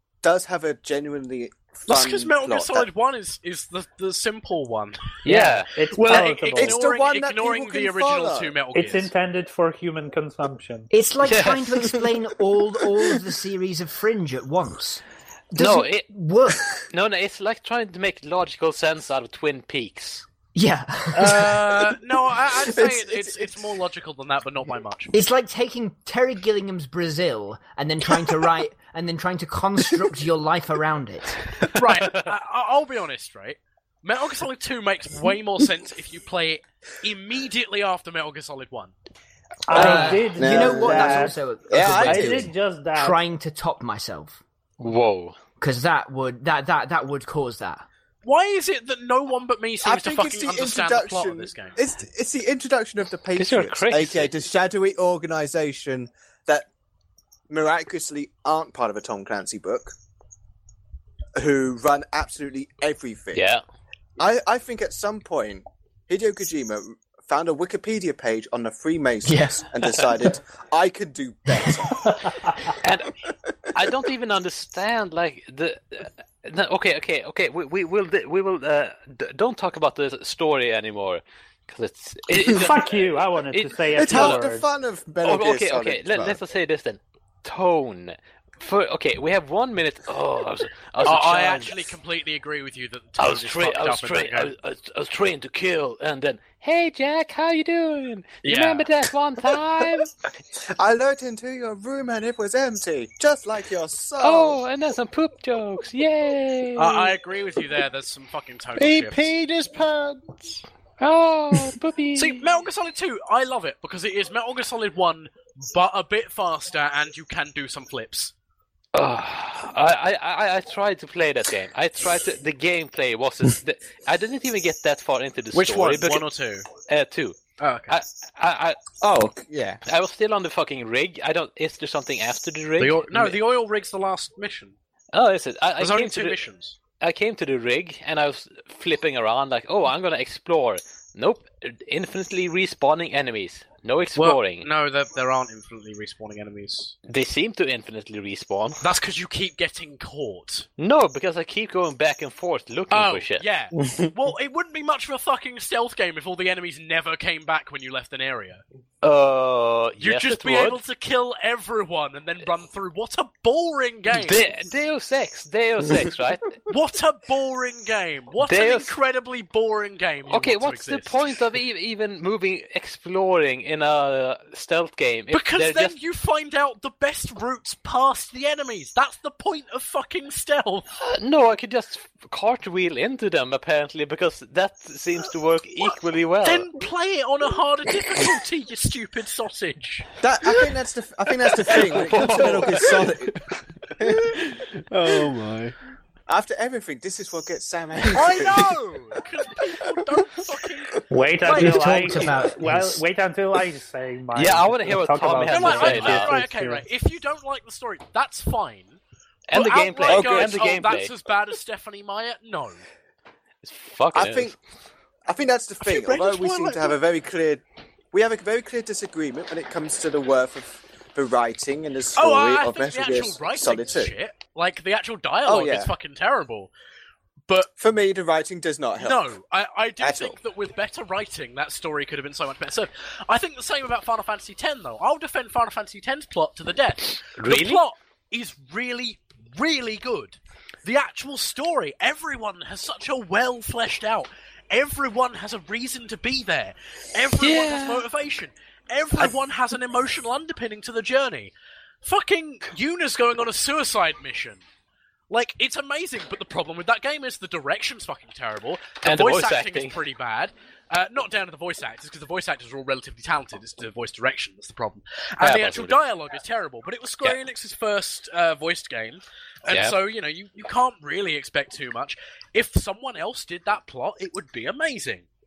does have a genuinely fun That's because Metal Gear plot. Solid One is is the, the simple one. Yeah. It's Well, palatable. ignoring, It's the one that ignoring people the can original follow. two Metal It's Gears. intended for human consumption. It's like Yeah. trying to explain all all of the series of Fringe at once. Doesn't No, it- work. No, no, it's like trying to make logical sense out of Twin Peaks. Yeah, Uh, no, I, I'd say It's- it's, it's, it's, more logical than that, but not by much. it's like taking Terry Gillingham's Brazil and then trying to write and then trying to construct your life around it. right, I, I- I'll be honest, right? Metal Gear Solid 2 makes way more sense if you play it immediately after Metal Gear Solid 1. I did. no, you know what? Uh, That. That's also a, a Yeah, good I way I of doing it. did just that. trying to top myself Whoa. because that would that that that would cause that. Why is it that no one but me I seems to think it's fucking the understand the plot of introduction. this game? It's it's the introduction of the you're Patriots, crazy. aka the shadowy organization that miraculously aren't part of a Tom Clancy book, who run absolutely everything. Yeah. I, I think at some point Hideo Kojima found a Wikipedia page on the Freemasons Yes. and decided I could do better. and I don't even understand like the. Uh, no, okay, okay, okay. We we will di- we will uh, d- don't talk about the story anymore because it's it, it's- Fuck you! I wanted It- to say a it's few half the words. fun of Metal Oh, Gear okay, Solid. okay. Let, but- let's just say this then. Tone. For, okay, we have one minute. Oh, I was, I was a I, I child. actually completely agree with you that the I tone was, is tra- fucked I, was up in that tra- I, game. was, I, was, I was trained to kill, and then, hey Jack, how you doing? You Yeah. Remember that one time? I looked into your room and it was empty, just like your soul. oh, Uh, and then some poop jokes. Yay! I, I agree with you there. There's some fucking tone He shifts. peed his pants. Oh, poopy. See, Metal Gear Solid 2, I love it because it is Metal Gear Solid 1, but a bit faster, and you can do some flips. Ugh. I, I, I, I tried to play that game. I tried to, the gameplay wasn't. The, I didn't even get that far into the Which story. one? One or two? or- uh, two. Oh, okay. I, I, oh, yeah. I, I was still on the fucking rig. I don't. Is there something after the rig? The oil, no, the oil rig's the last mission. Oh, is it? I, I There's came only to two the, missions. I came to the rig and I was flipping around like, oh, I'm gonna explore. Nope, infinitely respawning enemies. No exploring. Well, no, there, there aren't infinitely respawning enemies. They seem to infinitely respawn. That's because you keep getting caught. No, because I keep going back and forth looking for shit. Oh, yeah. well, it wouldn't be much of a fucking stealth game if all the enemies never came back when you left an area. Uh, You'd yes, just it be would. able to kill everyone and then run through. What a boring game! De- Deus Ex, Deus Ex, right? What a boring game! What an Deus- incredibly boring game! you okay, want to what's the exist. point of e- even moving, exploring in a stealth game? if Because they're then just- you find out the best routes past the enemies. That's the point of fucking stealth. Uh, no, I could just cartwheel into them apparently because that seems to work equally well. Then play it on a harder difficulty, you stupid sausage. That, I think that's the I think that's the thing when it comes to Metal Gear Solid. Oh my! After everything, this is what gets Sam angry. I know! Because people don't fucking. Wait Like, until we've I talked about well, this. wait until I say mine. Yeah, I wanna hear what Talk Tom about has No, to my say like, I, now. I, right, okay, right. If you don't like the story, that's fine. And the But outright gameplay. going, and the "Oh, gameplay. That's as bad as Stephanie Meyer. No, It's fucking. I think, I think that's the thing. read Although the we seem Twilight to have a very clear, we have a very clear disagreement when it comes to the worth of the writing and the story oh, I, I of think the Metal Gear actual writing Solid Two. shit, like the Oh, actual dialogue, yeah. is fucking terrible. But For me, the writing does not help. no, I, I do At think that with better writing, that story could have been so much better. So I think the same about Final Fantasy X, though. I'll defend Final Fantasy X's plot to the death. The Really? plot is really, really good. The actual story, everyone has such a well fleshed out. Everyone has a reason to be there. Everyone has motivation. Everyone has an emotional underpinning to the journey. Fucking Yuna's going on a suicide mission. Like, it's amazing, but the problem with that game is the direction's fucking terrible. The And the voice, voice acting, acting. is pretty bad. Uh, not down to the voice actors, because the voice actors are all relatively talented. It's the voice direction that's the problem. And Yeah, the actual possibly. dialogue is terrible, but it was Square Yeah. Enix's first uh, voiced game. And Yeah. so, you know, you, you can't really expect too much. If someone else did that plot, it would be amazing.